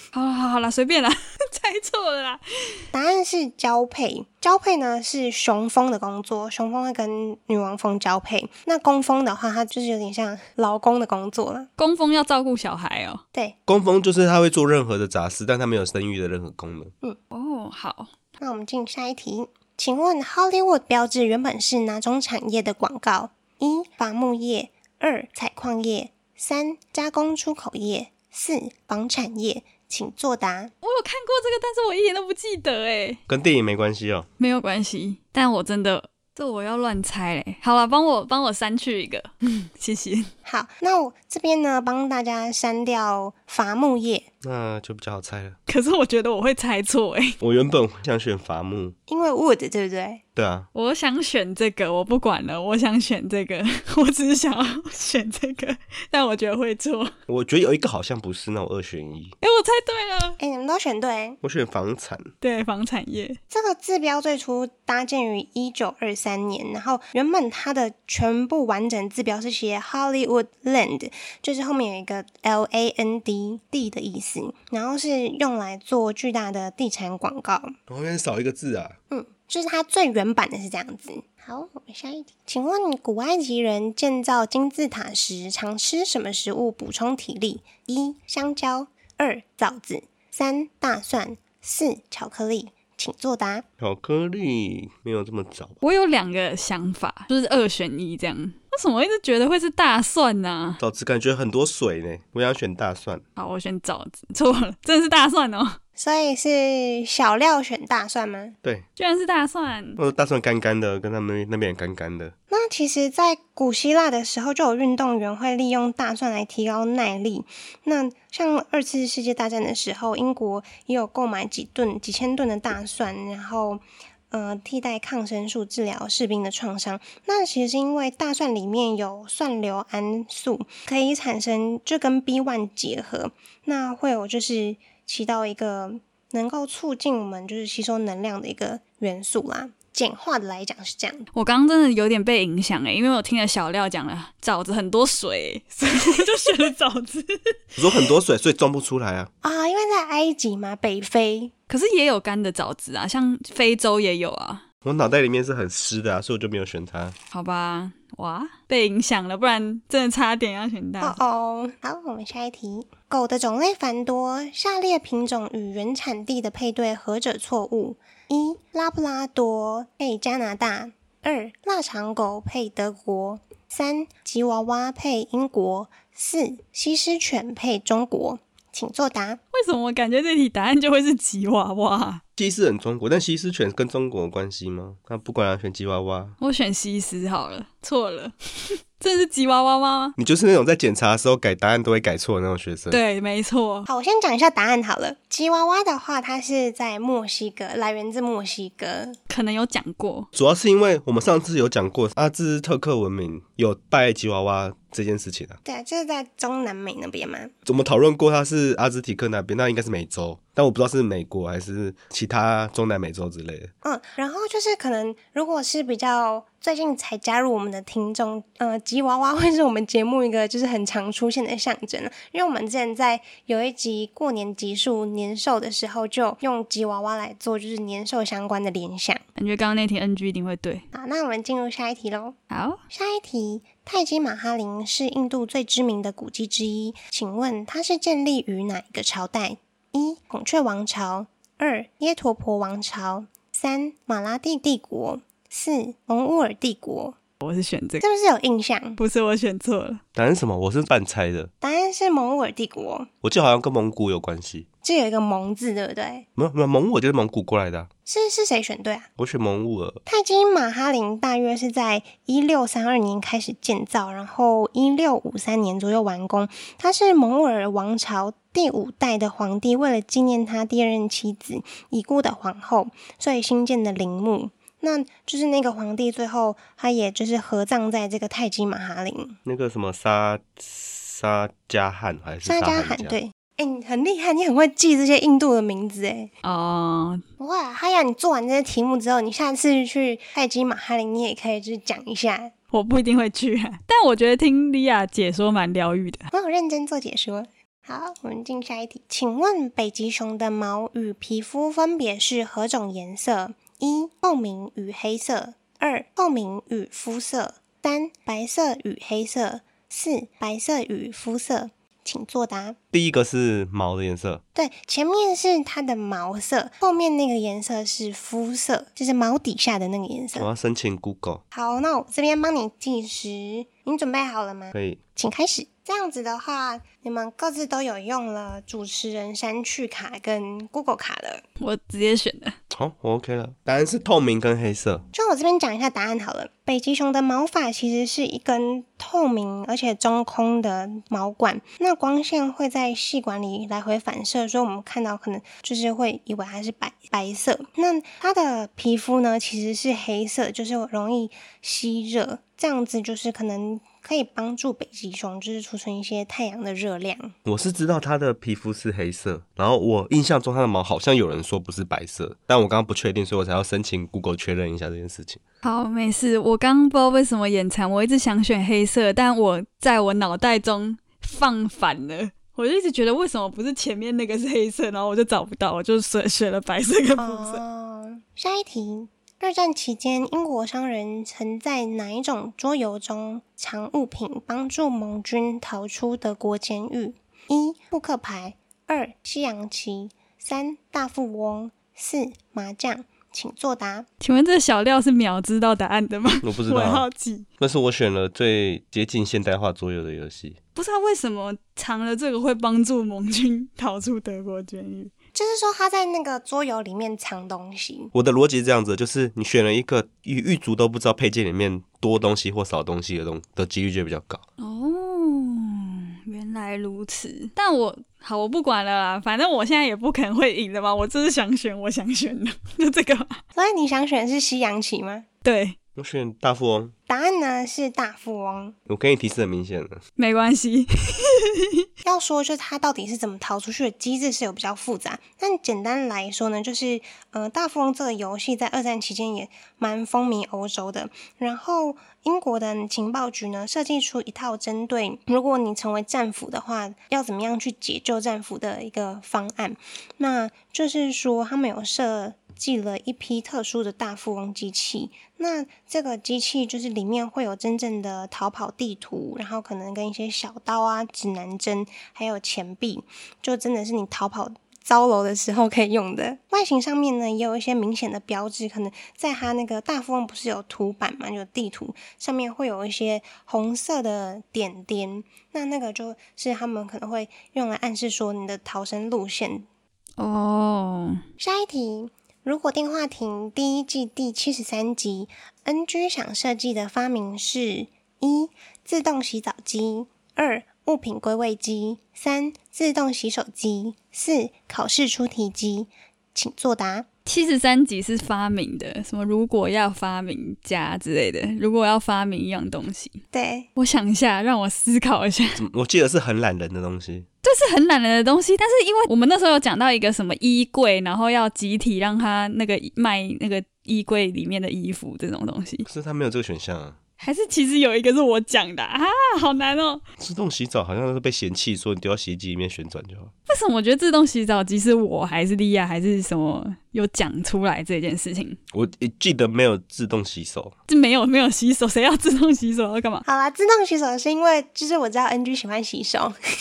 好了好了好了，随便啦， 猜错了啦。答案是交配。交配呢是雄蜂的工作，雄蜂会跟女王蜂交配。那工蜂的话，它就是有点像劳工的工作了。工蜂要照顾小孩哦。对，工蜂就是它会做任何的杂事，但它没有生育的任何功能。哦，好，那我们进下一题，请问 Hollywood 标志原本是哪种产业的广告？一、伐木业；二、采矿业；三、加工出口业；四、房产业。请作答。我有看过这个，但是我一点都不记得哎。跟电影没关系哦。没有关系，但我真的这我要乱猜嘞。好了，帮我帮我删去一个， 嗯，谢谢。好，那我这边呢，帮大家删掉伐木业，那就比较好猜了。可是我觉得我会猜错哎，我原本想选伐木，因为 wood 对不对？对啊， 我想选这个，我不管了，我想选这个， 我只是想要选这个， 但我觉得会 错。哎，我觉得有一个好像不是，那我二选一，我猜对了，哎，你们都选对。我选房产。对，房产业。这个字标最初搭建于一九二三年，然后原本它的全部完整字标是写 Hollywood Land，就是后面有一个 L A N D D 的意思，然后是用来做巨大的地产广告。后面少一个字啊，嗯，就是它最原版的是这样子。好，我们下一题，请问古埃及人建造金字塔时常吃什么食物补充体力？一、香蕉；二、枣子；三、大蒜；四、巧克力。请作答。巧克力没有这么早吧？我有两个想法，就是二选一这样。为什么我一直觉得会是大蒜啊呢、枣子感觉很多水呢，我想选大蒜。好，我选枣子，错了，真的是大蒜哦。所以是小料选大蒜吗？对，居然是大蒜，那大蒜干干的，跟他们那边也干干的。那其实，在古希腊的时候，就有运动员会利用大蒜来提高耐力。那像二次世界大战的时候，英国也有购买几吨、几千吨的大蒜，然后呃替代抗生素治疗士兵的创伤。那其实是因为大蒜里面有蒜硫胺素，可以产生就跟 B one 结合，那会有就是起到一个能够促进我们就是吸收能量的一个元素啦。简化的来讲是这样我刚刚真的有点被影响哎，因为我听了小廖讲了枣子很多水， 所以我就选了枣子。 我说很多水，所以装不出来啊。啊、因为在埃及嘛，北非可是也有干的枣子啊，像非洲也有啊，我脑袋里面是很湿的啊，所以我就没有选它。好吧，哇，被影响了，不然真的差点要选哦大。哦。好，我们下一题。狗的种类繁多，下列品种与原产地的配对何者错误？一、拉布拉多配加拿大；二、腊肠狗配德国；三、吉娃娃配英国；四、西施犬配中国。请作答。为什么我感觉这题答案就会是吉娃娃？西施很中国，但西施犬跟中国有关系吗？那不管啊，选吉娃娃。我选西施好了，错了， 这是吉娃娃吗？你就是那种在检查的时候改答案都会改错的那种学生。，对，没错，好，我先讲一下答案好了。吉娃娃的话，它是在墨西哥，来源自墨西哥。可能有讲过。主要是因为我们上次有讲过阿兹特克文明有拜吉娃娃这件事情啊，对，就是在中南美那边嘛。我们讨论过它是阿兹提克那边，那应该是美洲，但我不知道是美国还是其他中南美洲之类的。嗯，然后就是可能，如果是比较最近才加入我们的听众，呃，吉娃 娃会是我们节目一个就是很常出现的象征了因为我们之前在有一集过年集数年兽的时候，就用吉娃娃来做就是年兽相关的联想。感觉刚刚那题 NG 一定会对。好，那我们进入下一题喽。好，下一题，泰姬玛哈陵是印度最知名的古迹之一，请问它是建立于哪一个朝代？一、孔雀王朝；二、耶陀婆王朝；三、马拉蒂帝国；四、蒙兀尔帝国。我是选这个，是不是有印象？不是我选错了。答案是什么？我是半猜的，答案是蒙兀尔帝国，我记得好像跟蒙古有关系。这有一个“蒙”字，对不对？没有没有，蒙古我就是蒙古过来的啊、是是谁选对啊？我选蒙兀儿。泰姬玛哈陵大约是在一六三二年开始建造，然后一六五三年左右完工。它是蒙兀儿王朝第五代的皇帝为了纪念他第二任妻子已故的皇后，所以新建的陵墓。那就是那个皇帝最后他也就是合葬在这个泰姬玛哈陵。那个什么沙沙加汗还是沙加汗汗加？，对，哎、你很厉害，你很会记这些印度的名字哎、哦、不会啊，哈雅，你做完这些题目之后，你下次去泰姬玛哈陵，你也可以就是讲一下。我不一定会去、啊 但我觉得听莉亚解说蛮疗愈的。我有认真做解说。好，我们进下一题。请问北极熊的毛与皮肤分别是何种颜色？一、透明与黑色；二、透明与肤色；三、白色与黑色；四、白色与肤色。请作答。第一个是毛的颜色，对，前面是它的毛色，后面那个颜色是肤色，就是毛底下的那个颜我色。要申请 Google 好，那我这边帮你计时，你准备好了吗？可以。请开始。这样子的话，你们各自都有用了主持人删去卡跟 Google 卡了。我直接选的，好、我 OK 了。答案是透明跟黑色。就我这边讲一下答案好了。北极熊的毛发其实是一根透明而且中空的毛管，那光线会在细管里来回反射，所以我们看到可能就是会以为它是白白色。那它的皮肤呢其实是黑色，就是容易吸热，这样子就是可能可以帮助北极熊就是储存一些太阳的热量。我是知道它的皮肤是黑色，然后我印象中它的毛好像有人说不是白色，但我刚刚不确定，所以我才要申请 Google 确认一下这件事情。好，没事。我刚刚不知道为什么眼馋，我一直想选黑色，但我在我脑袋中放反了。我就一直觉得为什么不是前面那个是黑色，然后我就找不到，我就选选了白色 跟肤色。哦，下一题。二战期间，英国商人曾在哪一种桌游中藏物品帮助盟军逃出德国监狱？一、扑克牌；二、西洋棋；三、大富翁；四、麻将。请作答。请问这个小料是秒知道答案的吗？我不知 我很道好，奇。但是我选了最接近现代化桌游的游戏。 不知道为什么藏了这个会帮助盟军逃出德国监狱。就是说他在那个桌游里面藏东西。我的逻辑是这样子，就是你选了一个狱狱卒都不知道配件里面多东西或少东西的东的几率就比较高。哦，原来如此。但我好，我不管了啦，反正我现在也不可能会赢的嘛。我就是想选我想选的， 就这个嘛。所以你想选是西洋棋吗？对，我选大富翁，答案呢是大富翁。我给你提示很明显的，没关系。要说就是它到底是怎么逃出去的机制是有比较复杂，但简单来说呢，就是呃大富翁这个游戏在二战期间也蛮风靡欧洲的。然后英国的情报局呢设计出一套针对如果你成为战俘的话，要怎么样去解救战俘的一个方案。那就是说他们有设计了一批特殊的大富翁机器，那这个机器就是里面会有真正的逃跑地图，然后可能跟一些小刀啊、指南针，还有钱币，就真的是你逃跑。遭楼的时候可以用的外形上面呢，也有一些明显的标志，可能在它那个大富翁不是有图板嘛，有地图上面会有一些红色的点点，那那个就是他们可能会用来暗示说你的逃生路线哦，下一题，如果电话亭第一季第七十三集，NG 想设计的发明是：一、自动洗澡机；二、物品归位机；三、自动洗手机；四、考试出题机。请作答。七十三集是发明的，什么如果要发明家之类的，如果要发明一样东西，对，我想一下，让我思考一下， 怎么我记得是很懒人的东西，这是很懒人的东西，但是因为我们那时候有讲到一个什么衣柜，然后要集体让他那个卖那个衣柜里面的衣服这种东西，可是它没有这个选项啊。还是其实有一个是我讲的啊，好难哦。自动洗澡好像是被嫌弃，说你丢到洗衣机里面旋转就好。为什么我觉得自动洗澡机是我还是莉亚还是什么有讲出来这件事情？我记得没有自动洗手，这没有没有洗手，谁要自动洗手要干嘛？好啦，自动洗手是因为就是我知道 NG 喜欢洗手，